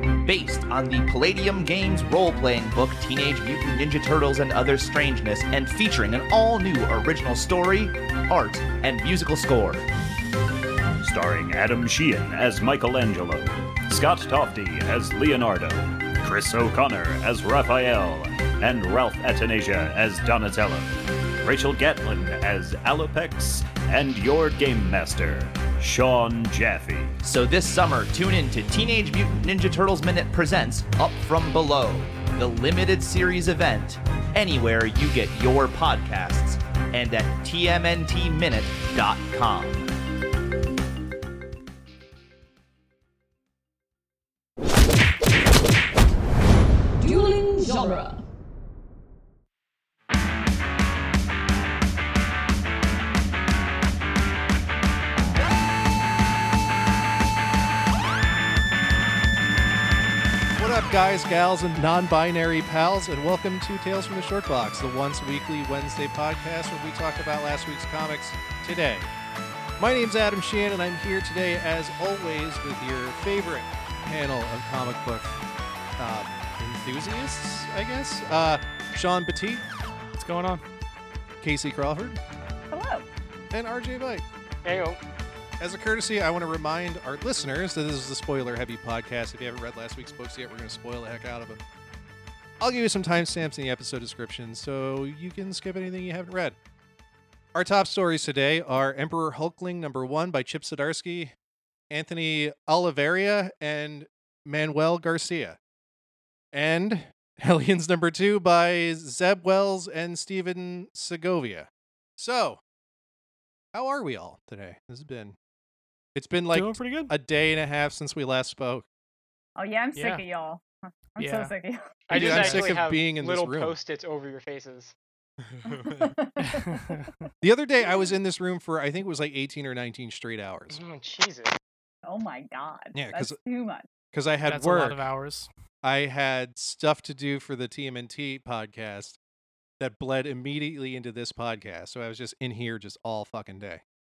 based on the Palladium Games role playing book Teenage Mutant Ninja Turtles and Other Strangeness, and featuring an all new original story, art, and musical score. starring Adam Sheehan as Michelangelo, Scott Tofty as Leonardo, Chris O'Connor as Raphael, and Ralph Atanasia as Donatello, Rachel Gatlin as Alopex, and your game master, Sean Jaffe. So this summer, tune in to Teenage Mutant Ninja Turtles Minute Presents Up From Below, the limited series event, anywhere you get your podcasts, and at tmntminute.com. Dueling Genre. What up, guys, gals, and non binary pals, and welcome to Tales from the Short Box, the once weekly Wednesday podcast where we talk about last week's comics today. My name's Adam Sheehan, and I'm here today, as always, with your favorite panel of comic book uh, enthusiasts, I guess. Uh, Sean Petit, What's going on? Casey Crawford, Hello. and RJ Knight. Heyo. As a courtesy, I want to remind our listeners that this is a spoiler heavy podcast. If you haven't read last week's books yet, we're going to spoil the heck out of them. I'll give you some timestamps in the episode description so you can skip anything you haven't read. Our top stories today are Emperor Hulkling number one by Chip Zdarsky, Anthony Oliveria, and Manuel Garcia. And Hellions number two by Zeb Wells and Steven Segovia. So, how are we all today? This has been. It's been like Doing pretty good. a day and a half since we last spoke. Oh yeah, I'm sick Yeah. of y'all. I'm Yeah. so sick of I Dude, just I'm actually sick of have being in this little room. post-its over your faces. y'all. The other day, I was in this room for I think it was like 18 or 19 straight hours Oh, Jesus. oh my god. Yeah, 'cause- that's too much. because I had That's a lot of work, hours. I had stuff to do for the TMNT podcast that bled immediately into this podcast. So I was just in here just all fucking day.